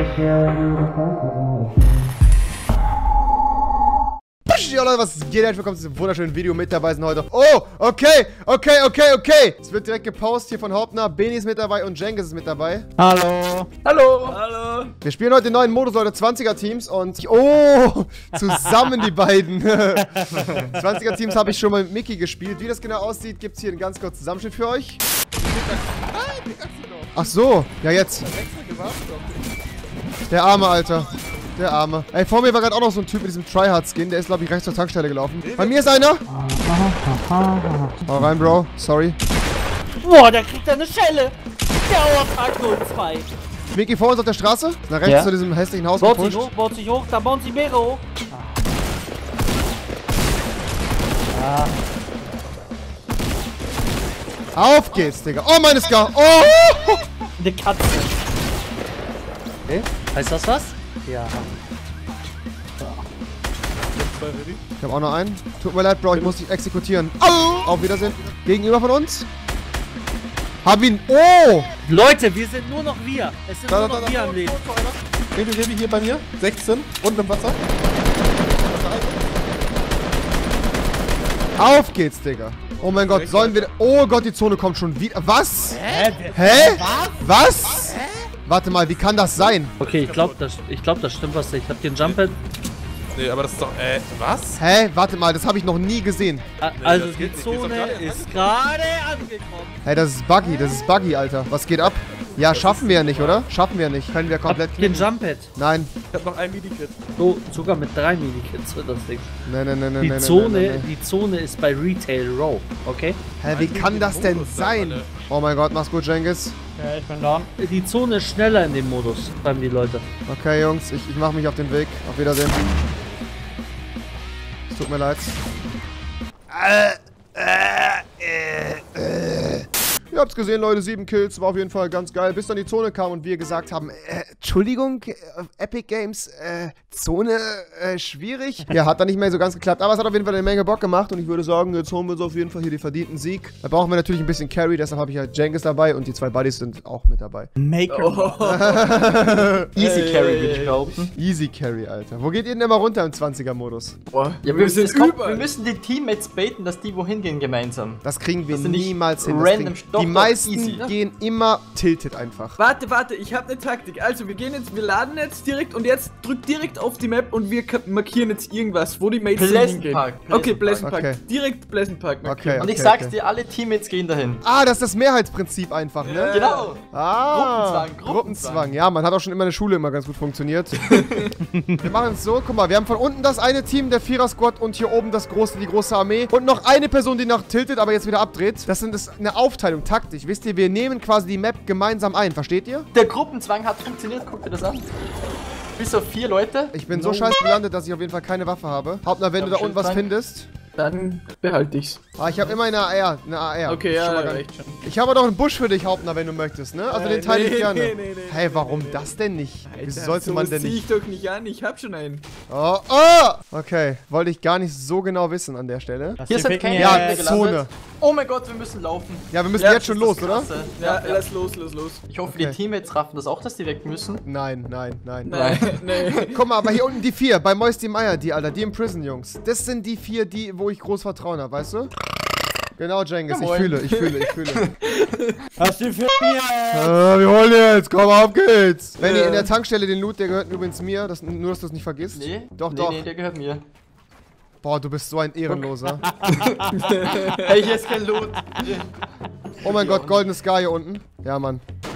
Ja Leute, was geht? Herzlich willkommen zu diesem wunderschönen Video. Mit dabei sind heute... Oh, okay, okay, okay, okay. Es wird direkt gepostet hier von Hauptner. Beni ist mit dabei und Jenkins ist mit dabei. Hallo. Hallo. Hallo. Wir spielen heute den neuen Modus, Leute, 20er-Teams und... Oh, zusammen die beiden. 20er-Teams habe ich schon mal mit Mickey gespielt. Wie das genau aussieht, gibt es hier einen ganz kurzen Zusammenschnitt für euch. Ach so, ja jetzt. Der arme, Alter. Der arme. Ey, vor mir war gerade auch noch so ein Typ mit diesem Tryhard-Skin. Der ist, glaube ich, rechts zur Tankstelle gelaufen. Bei mir ist einer. Hau rein, Bro. Sorry. Boah, der kriegt eine Schelle. Der Auertag 02. Mickey vor uns auf der Straße. Nach rechts Ja. zu diesem hässlichen Haus Baut sich hoch, baut sich hoch, da bauen sie mehrere hoch. Auf geht's, Digga. Oh, meine Ska. Oh! Eine Katze. Okay. Heißt das was? Ja. Ich habe auch noch einen. Tut mir leid, Bro. Ich muss dich exekutieren. Au! Auf Wiedersehen. Gegenüber von uns. Hab ihn. Oh! Leute, wir sind nur noch wir. Es sind Da, nur da, noch da, wir da. am Leben. Baby, Baby hier bei mir. 16. Und im Wasser. Auf geht's, Digga. Oh mein Gott, sollen wir... Oh Gott, die Zone kommt schon wieder. Was? Hä? Hä? Was? Warte mal, wie kann das sein? Okay, ich glaube, das, ich glaub, das stimmt was. Ich hab den Jumppad. Nee, aber das ist doch. Äh, was? Hä? Warte mal, das habe ich noch nie gesehen. a- Also das die nicht. Zone gerade ist gerade angekommen. Hä, das ist Buggy, das ist Buggy, Alter. Was geht ab? Ja, schaffen wir ja nicht, oder? Schaffen wir nicht. Können wir Hab komplett den klicken? Jumppad. Nein. Ich hab noch ein Medikit. So, sogar mit drei Minikits wird das Ding. Nein, nein, nein, nein, Die nein, Zone, nein, nein, nein. die Zone ist bei Retail Row, okay? Hä, wie kann das denn sein? Oh mein Gott, mach's gut, Jengis. Ja, ich bin da. Die Zone ist schneller in dem Modus, schreiben die Leute. Okay, Jungs, ich, ich mache mich auf den Weg. Auf Wiedersehen. Es tut mir leid. Ihr habt's gesehen, Leute, sieben Kills, war auf jeden Fall ganz geil, bis dann die Zone kam und wir gesagt haben, äh, Entschuldigung, äh, Epic Games, äh, Zone, äh, schwierig. Ja, hat dann nicht mehr so ganz geklappt, aber es hat auf jeden Fall eine Menge Bock gemacht und ich würde sagen, jetzt holen wir uns auf jeden Fall hier den verdienten Sieg. Da brauchen wir natürlich ein bisschen Carry, deshalb habe ich halt Jenkins dabei und die zwei Buddies sind auch mit dabei. Maker. Easy Carry, würde ich behaupten. Easy Carry, Alter. Wo geht ihr denn immer runter im 20er-Modus? Ja, wir, müssen, es kommt, wir müssen die Teammates baiten, dass die wohin gehen gemeinsam. Das kriegen wir sind niemals hin. Das random kriegen, die meisten easy. gehen immer tilted einfach. Warte, warte, ich habe eine Taktik. Also, wir gehen jetzt, wir laden jetzt direkt und jetzt drückt direkt auf die Map und wir markieren jetzt irgendwas, wo die Mates hingehen. Park, Okay, Pleasant Park. Okay. Direkt Pleasant Park markieren. Okay. Und ich sag's dir, alle Teammates gehen dahin. Ah, das ist das Mehrheitsprinzip einfach, ne? Genau. Ah, Gruppenzwang, Gruppenzwang. Ja, man hat auch schon immer in der Schule immer ganz gut funktioniert. wir machen es so, guck mal, wir haben von unten das eine Team, der Vierer-Squad und hier oben das große, die große Armee. Und noch eine Person, die noch tiltet, aber jetzt wieder abdreht. Das sind das eine Aufteilung, taktisch. Wisst ihr, wir nehmen quasi die Map gemeinsam ein, versteht ihr? Der Gruppenzwang hat funktioniert, guck dir das an. Bis auf vier Leute. Ich bin so scheiße gelandet, dass ich auf jeden Fall keine Waffe habe. Hauptner, wenn Ja, du da unten was findest. Dann behalte ich's. Ah, ich habe immer eine AR. Eine AR. Okay, Schon ja, mal gar- reicht schon. Ich habe doch einen Busch für dich, Hauptner, wenn du möchtest, ne? Also Äh, den teile ich nee, gerne. nee, nee, nee, hey, warum nee, das denn nicht? Wie Alter, sollte man sowas denn zieh nicht? ich doch nicht an, ich hab schon einen. Oh, oh! Okay, wollte ich gar nicht so genau wissen an der Stelle. Hier sind keine Ja. Zone. Oh mein Gott, wir müssen laufen. Ja, wir müssen Ja, jetzt schon los, ist oder? Ja, Ja, lass los, los, los. Ich hoffe, Okay. die Teammates raffen das auch, dass die weg müssen. Nein, nein, nein. Nein, nee. Guck mal, aber hier unten die vier, bei Moisty Meier, die, Alter, die im Prison, Jungs. Das sind die vier, die, wo ich groß Vertrauen habe, weißt du? Genau, Jengis, ich fühle, ich fühle, ich fühle. Was du für mir? äh, wir holen jetzt, komm, auf geht's. Benny, in der Tankstelle den Loot, der gehört übrigens mir, das, nur dass du es nicht vergisst. Nee. Doch, nee, doch. Nee, der gehört mir. Boah, du bist so ein Ehrenloser. Hey, hier ist kein Loot. Oh mein Gott, goldenes Sky hier unten. Ja, Mann.